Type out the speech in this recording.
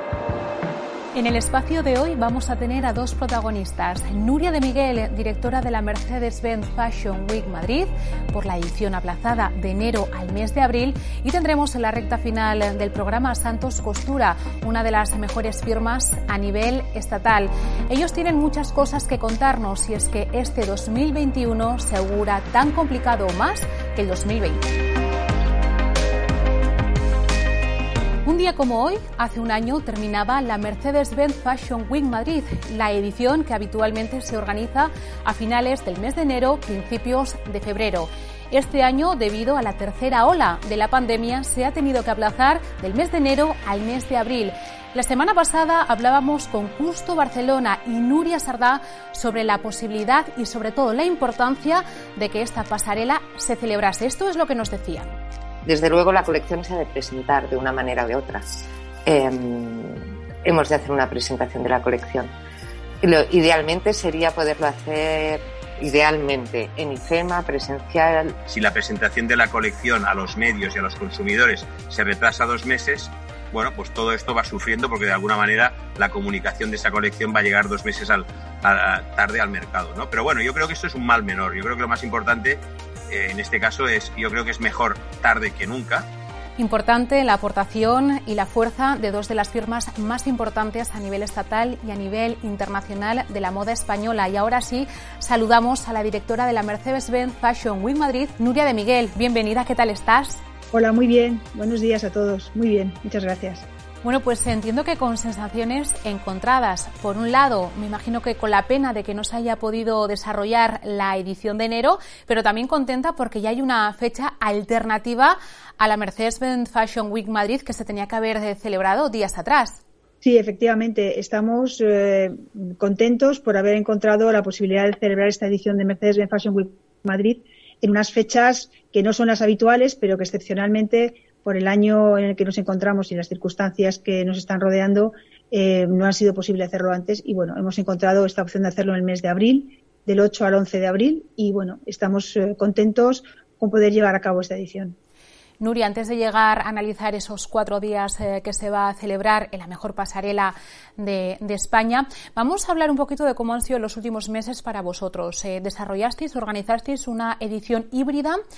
En el espacio de hoy vamos a tener a dos protagonistas. Nuria de Miguel, directora de la Mercedes-Benz Fashion Week Madrid, por la edición aplazada de enero al mes de abril. Y tendremos en la recta final del programa Santos Costura, una de las mejores firmas a nivel estatal. Ellos tienen muchas cosas que contarnos y es que este 2021 se augura tan complicado o más que el 2020. Un día como hoy, hace un año, terminaba la Mercedes-Benz Fashion Week Madrid, la edición que habitualmente se organiza a finales del mes de enero, principios de febrero. Este año, debido a la tercera ola de la pandemia, se ha tenido que aplazar del mes de enero al mes de abril. La semana pasada hablábamos con Justo Barcelona y Nuria Sardá sobre la posibilidad y sobre todo la importancia de que esta pasarela se celebrase. Esto es lo que nos decían. Desde luego la colección se ha de presentar de una manera o de otra. Em, hemos de hacer una presentación de la colección. Lo, idealmente sería poderlo hacer idealmente en IFEMA, presencial. Si la presentación de la colección a los medios y a los consumidores se retrasa dos meses, bueno, pues todo esto va sufriendo porque de alguna manera la comunicación de esa colección va a llegar dos meses al, tarde al mercado, ¿no? Pero bueno, yo creo que esto es un mal menor. Yo creo que lo más importante eh, en este caso es, yo creo que es mejor tarde que nunca. Importante la aportación y la fuerza de dos de las firmas más importantes a nivel estatal y a nivel internacional de la moda española. Y ahora sí, saludamos a la directora de la Mercedes-Benz Fashion Week Madrid, Nuria de Miguel. Bienvenida, ¿qué tal estás? Hola, muy bien. Buenos días a todos. Muy bien, muchas gracias. Bueno, pues entiendo que con sensaciones encontradas. Por un lado, me imagino que con la pena de que no se haya podido desarrollar la edición de enero, pero también contenta porque ya hay una fecha alternativa a la Mercedes-Benz Fashion Week Madrid que se tenía que haber celebrado días atrás. Sí, efectivamente, estamos eh, contentos por haber encontrado la posibilidad de celebrar esta edición de Mercedes-Benz Fashion Week Madrid en unas fechas que no son las habituales, pero que excepcionalmente por el año en el que nos encontramos y las circunstancias que nos están rodeando, eh, no ha sido posible hacerlo antes. Y bueno, hemos encontrado esta opción de hacerlo en el mes de abril, del 8 al 11 de abril, y bueno, estamos eh, contentos con poder llevar a cabo esta edición. Nuria, antes de llegar a analizar esos cuatro días eh, que se va a celebrar en la mejor pasarela de, España, vamos a hablar un poquito de cómo han sido los últimos meses para vosotros. Eh, desarrollasteis, organizasteis una edición híbrida